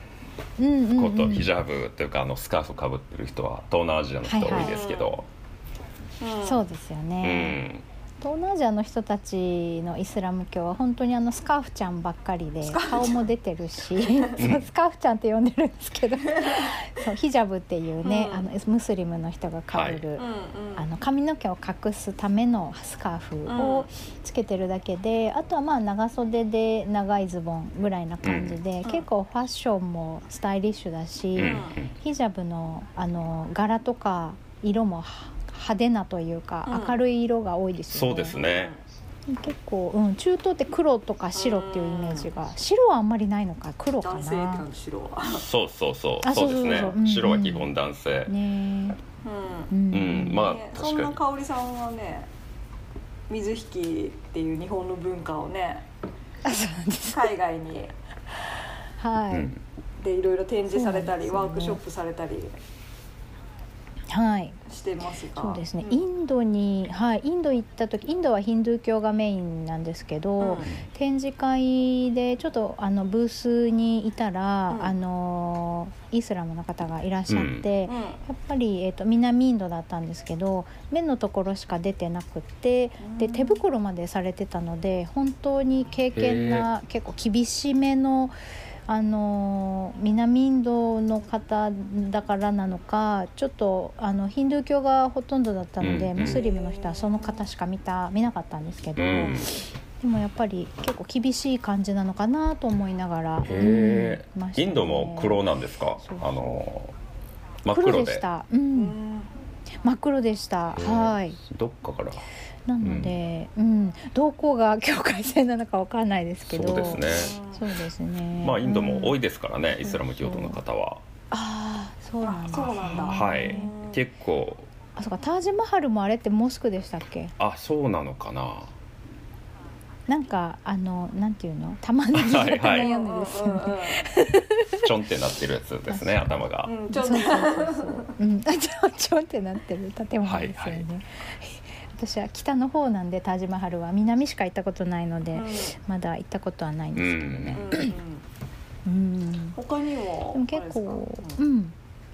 うんうんこうとんヒジャブというかあのスカーフかぶってる人は東南アジアの人多いですけど、うんそうですよね、うん東南アジアの人たちのイスラム教は本当にあのスカーフちゃんばっかりでスカーフちゃん顔も出てるしそうスカーフちゃんって呼んでるんですけどそうヒジャブっていうね、うんあのムスリムの人がかぶる、うんうんあの髪の毛を隠すためのスカーフうんをつけてるだけで、あとはまあ長袖で長いズボンぐらいな感じで、うん結構ファッションもスタイリッシュだし、うんヒジャブのあの柄とか色もは派手なというか、うん明るい色が多いですよそね。うですね結構、うん、中東って黒とか白っていうイメージが白はあんまりないのか黒か男性な感。白は、そうそうそうあそうですそねうそうそううん白は基本男ね性、うんえ、うんうんまあね確かそにんな香織さんはね水引きっていう日本の文化をねあそうなんです海外 にはい、うんでいろいろ展示されたり、そうワなんですよねークショップされたりはい。してますがそうですね、んインドに、はい、インド行った時インドはヒンドゥー教がメインなんですけど、うん展示会でちょっとあのブースにいたら、うんあのイスラムの方がいらっしゃって、うんやっぱり、えー、と南インドだったんですけど目のところしか出てなくってでうん手袋までされてたので本当に経験な結構厳しめの。あのー南インドの方だからなのかちょっとあのヒンドゥー教がほとんどだったので、うんうんムスリムの人はその方しか見た見なかったんですけど、うんでもやっぱり結構厳しい感じなのかなと思いながら、へうんいましえ、たイねンドも黒なんですかそう。あの真っ黒黒でしで。た、う、うんん真っ黒でした、へえはい。どっかから。なので、うんどこが境界線なのかわかんないですけどそうですねそうですねまあインドも多いうんですからね、イスラム教徒の方は。ああそうなんですねあそうなんだはういん。結構あそうかタージマハルもあれってモスクでしたっけあそうなのかな。なんかあのなんていうの玉ねぎはいは型のうんい屋根ですよね、ちょんってなってるやつですね頭がうん。うんうんちそょうっそとうそうそううん あちょちょんってなってる建物ですよね、はいはい 私は北の方なんでタージマハルは南しか行ったことないので、うんまだ行ったことはないんうですけどね、ん。うんうんうん他にもでも結構、うん、